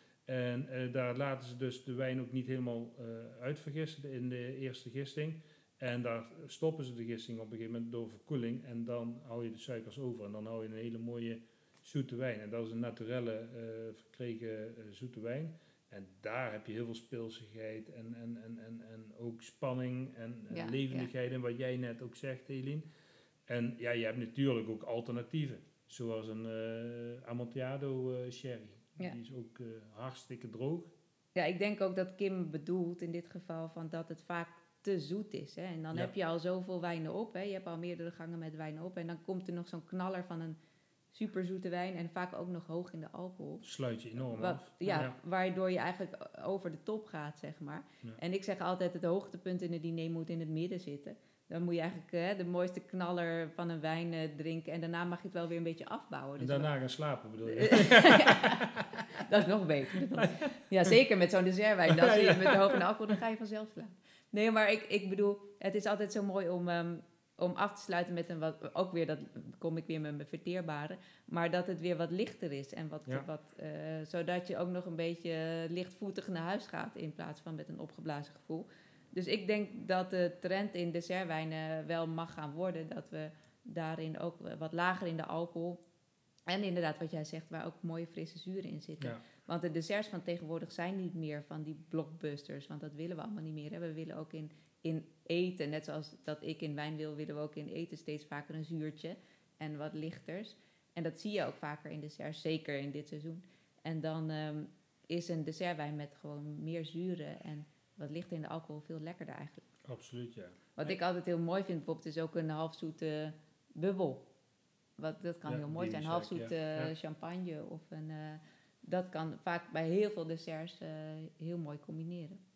En uh, daar laten ze dus de wijn ook niet helemaal uh, uitvergisten in de eerste gisting. En daar stoppen ze de gisting op een gegeven moment door verkoeling. En dan hou je de suikers over. En dan hou je een hele mooie zoete wijn. En dat is een naturelle uh, verkregen uh, zoete wijn. En daar heb je heel veel speelsigheid en, en, en, en, en ook spanning en, en Ja, levendigheid. En wat jij net ook zegt, Eline. En ja, je hebt natuurlijk ook alternatieven. Zoals een uh, Amontillado sherry. Ja. Die is ook hartstikke droog. Ja, ik denk ook dat Kim bedoelt in dit geval van dat het vaak te zoet is. Hè? En dan Ja. heb je al zoveel wijnen op. Hè? Je hebt al meerdere gangen met wijnen op. En dan komt er nog zo'n knaller van een superzoete wijn. En vaak ook nog hoog in de alcohol. Sluit je enorm Wat, af. ja, waardoor je eigenlijk over de top gaat, zeg maar. Ja. En ik zeg altijd, het hoogtepunt in het diner moet in het midden zitten. Dan moet je eigenlijk eh, de mooiste knaller van een wijn eh, drinken. En daarna mag je het wel weer een beetje afbouwen. En Dus daarna gaan slapen bedoel je? dat is nog beter. Ja, zeker met zo'n dessertwijn. Als je met de hoge alcohol, dan ga je vanzelf slapen. Nee, maar ik, ik bedoel, het is altijd zo mooi om, ehm, om af te sluiten met een wat... Ook weer, dat kom ik weer met mijn verteerbare. Maar dat het weer wat lichter is. En wat, Ja. wat, eh, zodat je ook nog een beetje lichtvoetig naar huis gaat... in plaats van met een opgeblazen gevoel. Dus ik denk dat de trend in dessertwijnen wel mag gaan worden. Dat we daarin ook wat lager in de alcohol... En inderdaad, wat jij zegt, waar ook mooie frisse zuren in zitten. Ja. Want de desserts van tegenwoordig zijn niet meer van die blockbusters. Want dat willen we allemaal niet meer. Hè. We willen ook in, in eten, net zoals dat ik in wijn wil, willen we ook in eten steeds vaker een zuurtje. En wat lichters. En dat zie je ook vaker in desserts, zeker in dit seizoen. En dan ehm, is een dessertwijn met gewoon meer zuren en wat lichter in de alcohol veel lekkerder eigenlijk. Absoluut, ja. Wat ik altijd heel mooi vind bijvoorbeeld is ook een halfzoete bubbel. wat, dat kan Ja, heel mooi zijn. Denisch Halfzoet ja. Ja. champagne of een... eh, dat kan vaak bij heel veel desserts eh, heel mooi combineren.